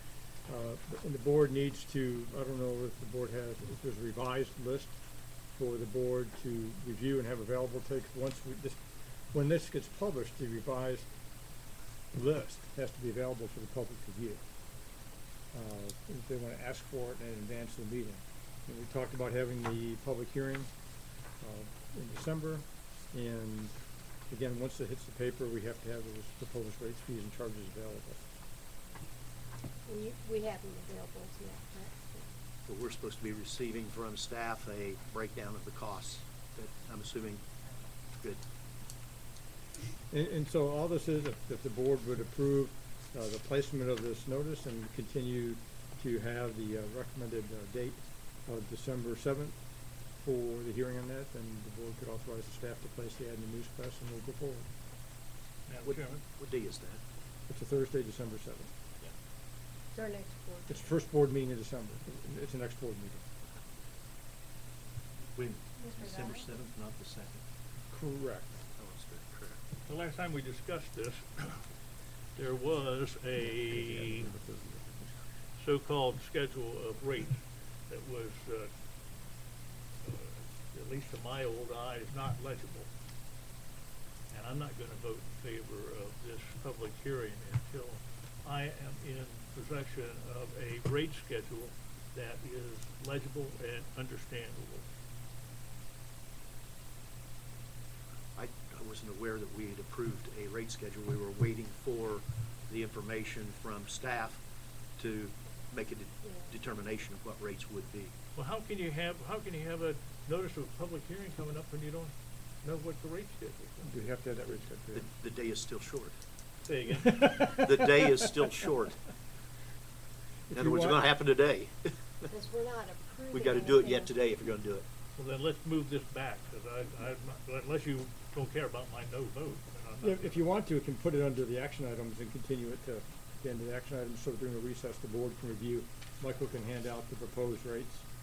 Uh, And the board needs to, I don't know if the board has, if there's a revised list for the board to review and have available, takes, once we, this, when this gets published, the revised list has to be available for the public to view. Uh, If they want to ask for it in advance of the meeting. And we talked about having the public hearing uh, in December. And again, once it hits the paper, we have to have those proposed rates, fees, and charges available. And you, we have them available to that, correct? But we're supposed to be receiving from staff a breakdown of the costs, but I'm assuming, good. And, and so all this is, if, if the board would approve, uh, the placement of this notice and continue to have the uh, recommended, uh, date of December seventh for the hearing on that, then the board could authorize the staff to place the ad in the newspress and we'll go forward. What, what day is that? It's a Thursday, December seventh. It's our next board. It's the first board meeting in December. It's the next board meeting. When? Mr. December Guy? seventh, not the second. Correct. Oh, it's good, correct. The last time we discussed this, there was a so-called schedule of rates that was, uh, uh, at least to my old eye, is not legible. And I'm not gonna vote in favor of this public hearing until I am in possession of a rate schedule that is legible and understandable. I, I wasn't aware that we had approved a rate schedule. We were waiting for the information from staff to make a de- Yeah. determination of what rates would be. Well, how can you have, how can you have a notice of a public hearing coming up when you don't know what the rate schedule is? We have to have that rate The, the day is still short. Say again. scheduled. The day is still short. If In you other words, it's want- gonna happen today. Because we're not approving. We gotta do it yet anything. today if you're gonna do it. Well, then let's move this back, because I, I'm not, unless you don't care about my no vote. then I'm not If, if you want to, you can put it under the action items and continue it to the end of the action items, so during the recess, the board can review. Michael can hand out the proposed rates,